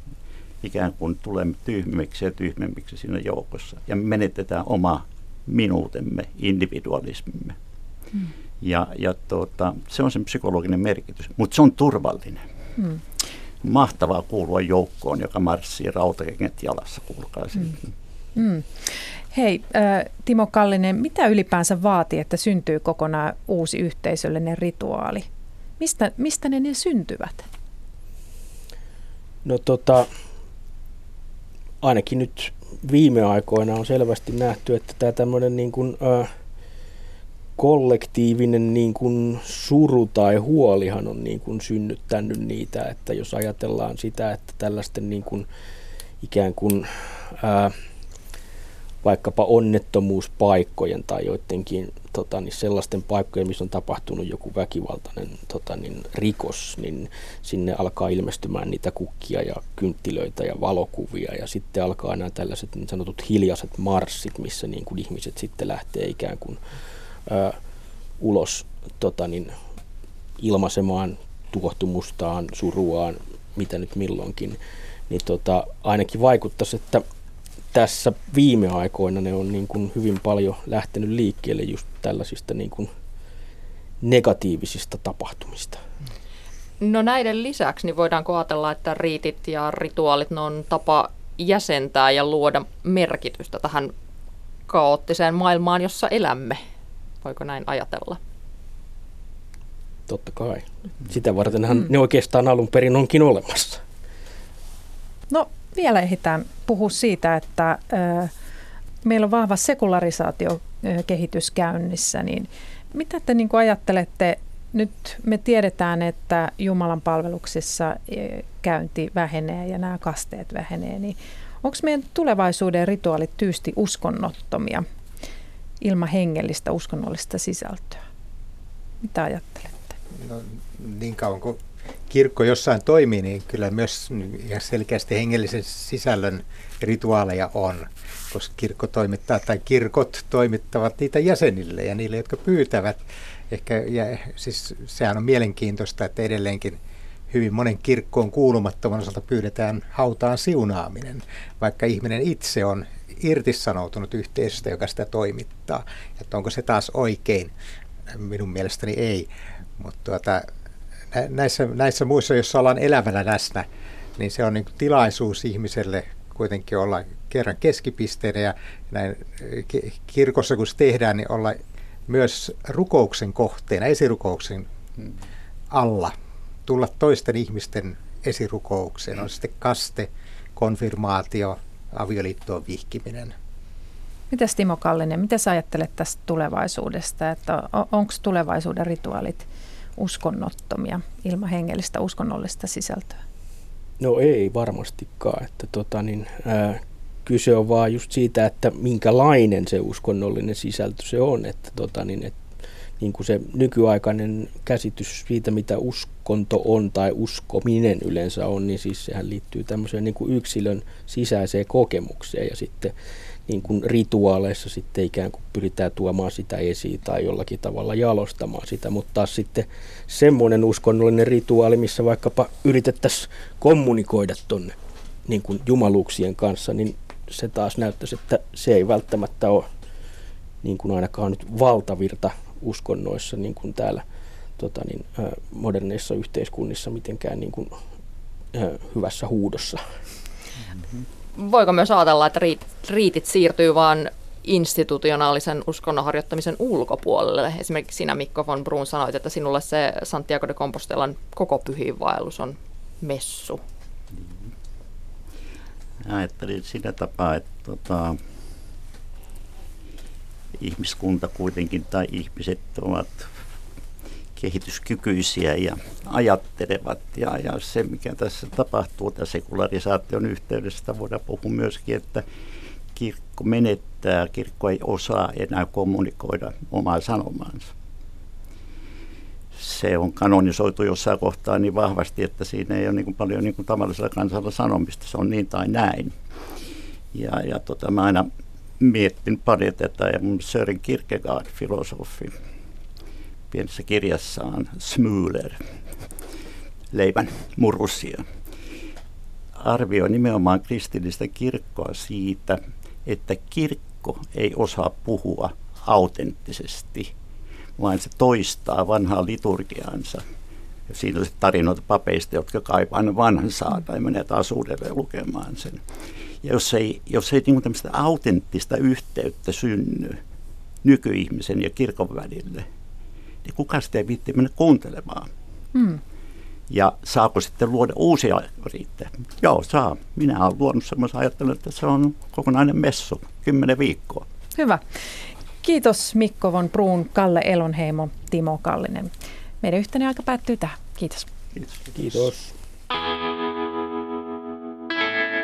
ikään kuin tulemme tyhmemmiksi ja tyhmemmiksi siinä joukossa ja me menetetään oma minuutemme, individualismimme. Mm. Ja, ja tuota, se on sen psykologinen merkitys, mutta se on turvallinen. Mm. Mahtavaa kuulua joukkoon, joka marssii rautakengät jalassa, kuulkaa mm. Mm. Hei, äh, Timo Kallinen, mitä ylipäänsä vaatii, että syntyy kokonaan uusi yhteisöllinen rituaali? Mistä, mistä ne, ne syntyvät? No tota, ainakin nyt viime aikoina on selvästi nähty, että tämä tämmöinen niin kuin, äh, kollektiivinen niin kuin suru tai huolihan on niin kuin synnyttänyt niitä, että jos ajatellaan sitä, että tällaisten niin kuin ikään kuin ää, vaikkapa onnettomuuspaikkojen tai joidenkin tota, niin sellaisten paikkojen, missä on tapahtunut joku väkivaltainen tota, niin rikos, niin sinne alkaa ilmestymään niitä kukkia ja kynttilöitä ja valokuvia. Ja sitten alkaa nämä tällaiset niin sanotut hiljaiset marssit, missä niin kuin ihmiset sitten lähtee ikään kuin ö, ulos tota niin, ilmaisemaan tuohtumustaan, suruaan, mitä nyt milloinkin, niin tota, ainakin vaikuttaisi, että tässä viime aikoina ne on niin kuin hyvin paljon lähtenyt liikkeelle just tällaisista niin kuin negatiivisista tapahtumista. No näiden lisäksi niin voidaanko ajatella, että riitit ja rituaalit ne on tapa jäsentää ja luoda merkitystä tähän kaoottiseen maailmaan, jossa elämme? Voiko näin ajatella? Totta kai. Sitä vartenhan mm. ne oikeastaan alun perin onkin olemassa. No vielä ehditään puhua siitä, että ö, meillä on vahva sekularisaatiokehitys käynnissä, niin mitä te niin ajattelette, nyt me tiedetään, että Jumalan palveluksissa käynti vähenee ja nämä kasteet vähenee, niin onko meidän tulevaisuuden rituaalit tyysti uskonnottomia? Ilman hengellistä uskonnollista sisältöä. Mitä ajattelette? No, niin kauan kuin kirkko jossain toimii, niin kyllä myös ihan selkeästi hengellisen sisällön rituaaleja on, koska kirkko toimittaa tai kirkot toimittavat niitä jäsenille ja niille, jotka pyytävät. Ehkä, ja, siis sehän on mielenkiintoista, että edelleenkin hyvin monen kirkkoon kuulumattoman osalta pyydetään hautaan siunaaminen, vaikka ihminen itse on irtisanoutunut yhteisöstä, joka sitä toimittaa. Että onko se taas oikein? Minun mielestäni ei. Mutta tuota, näissä, näissä muissa, joissa ollaan elävänä läsnä, niin se on niin tilaisuus ihmiselle kuitenkin olla kerran keskipisteenä ja näin kirkossa kun se tehdään, niin olla myös rukouksen kohteena, esirukouksen alla, tulla toisten ihmisten esirukoukseen, on sitten kaste, konfirmaatio, avioliittoon vihkiminen. Mitäs Timo Kallinen, mitä sä ajattelet tästä tulevaisuudesta, että onko tulevaisuuden rituaalit uskonnottomia ilman hengellistä uskonnollista sisältöä? No ei varmastikaan, että tota, niin, ää, kyse on vaan just siitä, että minkälainen se uskonnollinen sisältö se on, että tota, niin, et, niin kuin se nykyaikainen käsitys siitä, mitä uskonto on tai uskominen yleensä on, niin siis sehän liittyy tämmöiseen niin kuin yksilön sisäiseen kokemukseen ja sitten niin kuin rituaaleissa sitten ikään kuin pyritään tuomaan sitä esiin tai jollakin tavalla jalostamaan sitä, mutta taas sitten semmoinen uskonnollinen rituaali, missä vaikkapa yritettäisiin kommunikoida tuonne niin kuin jumaluuksien kanssa, niin se taas näyttäisi, että se ei välttämättä ole niin kuin ainakaan nyt valtavirta uskonnoissa niin kuin täällä tota niin, moderneissa yhteiskunnissa mitenkään niin kuin, hyvässä huudossa. Mm-hmm voiko myös ajatella, että riitit siirtyy vain institutionaalisen uskonnon harjoittamisen ulkopuolelle. Esimerkiksi sinä Mikko von Brun sanoit, että sinulle se Santiago de Compostelan koko pyhiinvaellus on messu. Ajattelin sillä tapaa, että tota, ihmiskunta kuitenkin tai ihmiset ovat kehityskykyisiä ja ajattelevat. Ja, ja se, mikä tässä tapahtuu tässä sekularisaation yhteydessä, voidaan puhua myöskin, että kirkko menettää, kirkko ei osaa enää kommunikoida omaa sanomaansa. Se on kanonisoitu jossain kohtaa niin vahvasti, että siinä ei ole niin kuin paljon niin kuin tavallisella kansalla sanomista. Se on niin tai näin. Ja, ja tota, mä aina miettin paljon tätä ja Sören Kierkegaard, filosofi, pienessä kirjassaan Smüler, leivän murusia, arvioi nimenomaan kristillistä kirkkoa siitä, että kirkko ei osaa puhua autenttisesti, vaan se toistaa vanhaa liturgiansa. Ja siinä on se tarinoita papeista, jotka kaipaa vanhan saata ja menee taas uudelleen lukemaan sen. Ja jos ei, jos ei niin tämmöistä autenttista yhteyttä synny nykyihmisen ja kirkon välille, niin kuka sitä ei viitti mennä kuuntelemaan. Hmm. Ja saako sitten luoda uusia riittejä? Joo, saa. Minä olen luonut semmoisen ajattelun, että se on kokonainen messu, kymmenen viikkoa. Hyvä. Kiitos Mikko von Bruun, Kalle Elonheimo, Timo Kallinen. Meidän yhteinen aika päättyy tähän. Kiitos. Kiitos. Kiitos.